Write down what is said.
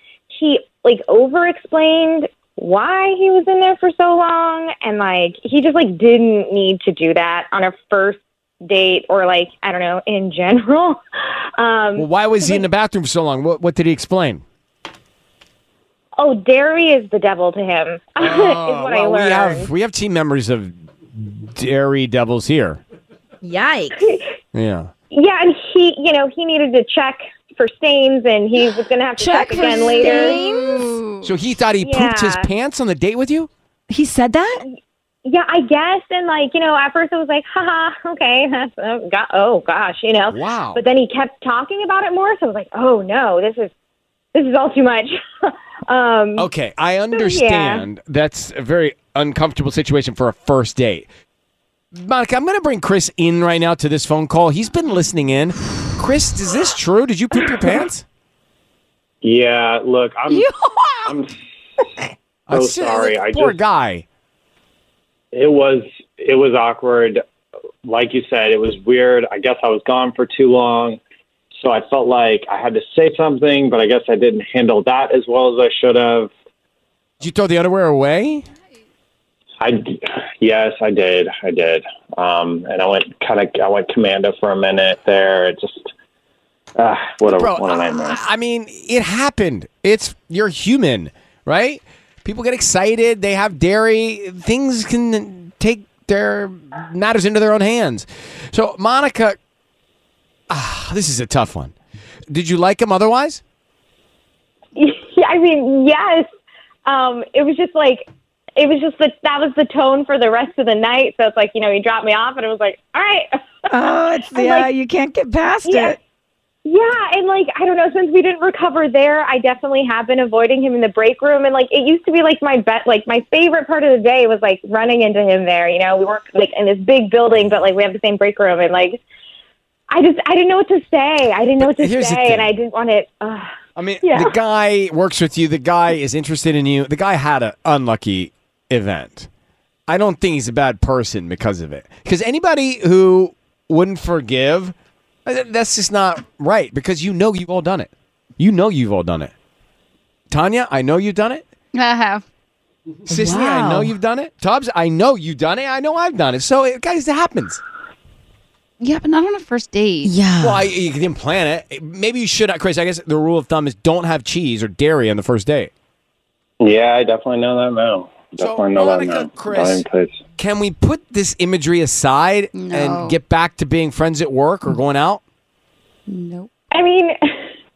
he like over explained why he was in there for so long and like he just like didn't need to do that on a first date or like I don't know in general. Um Well, why was he in the bathroom for so long? What, what did he explain? oh dairy is the devil to him is Oh. what I Uh, Well, we learned. have we have team members of Dairy Devils here. Yikes. Yeah. yeah, and he you know, he needed to check for stains and he was gonna have to check, again later. So he thought he pooped his Yeah. pants on the date with you? He said that? Yeah, I guess. And like, you know, at first I was like, haha, okay. that's- oh, go- oh gosh, you know. Wow. But then he kept talking about it more, so I was like, oh no, this is this is all too much. um Okay, I understand that's a very uncomfortable situation for a first date. Monica, I'm going to bring Chris in right now to this phone call. He's been listening in. Chris, is this true? Did you poop your pants? Yeah, look, I'm, I'm I'm so serious, sorry. I poor just, guy. It was it was awkward. Like you said, it was weird. I guess I was gone for too long. So I felt like I had to say something, but I guess I didn't handle that as well as I should have. Did you throw the underwear away? I d- yes, I did. I did. Um, and I went kind of I went commando for a minute there. It just Ah, what a Bro, uh, what a nightmare. I mean, it happened. It's you're human, right? People get excited. They have dairy. Things can take their matters into their own hands. So, Monica, ah, this is a tough one. Did you like him otherwise? Yeah, I mean, yes. Um, it was just like it was just that that was the tone for the rest of the night. So it's like you know he dropped me off, and it was like, all right. Oh, it's, I'm yeah, like- you can't get past Yeah. it. Yeah, and like I don't know, since we didn't recover there, I definitely have been avoiding him in the break room, and like it used to be like my bet, like my favorite part of the day was like running into him there. You know, we work like in this big building, but like we have the same break room, and like I just I didn't know what to say. I didn't know what to here's the say, thing. and I didn't want it. Uh, I mean, yeah, The guy works with you. The guy is interested in you. The guy had an unlucky event. I don't think he's a bad person because of it. Because anybody who wouldn't forgive, uh, that's just not right. Because you know you've all done it. You know you've all done it. Tanya, I know you've done it. I have. Sisney, I know you've done it. Tubbs, I know you've done it. I know I've done it. So, it, guys, it happens. Yeah, but not on a first date. Well, I, you didn't plan it. Maybe you should, Chris. I guess the rule of thumb is don't have cheese or dairy on the first date. Yeah, I definitely know that now. Definitely know Monica, that now. Chris- Not even close. Can we put this imagery aside No. and get back to being friends at work or going out? Nope. I mean,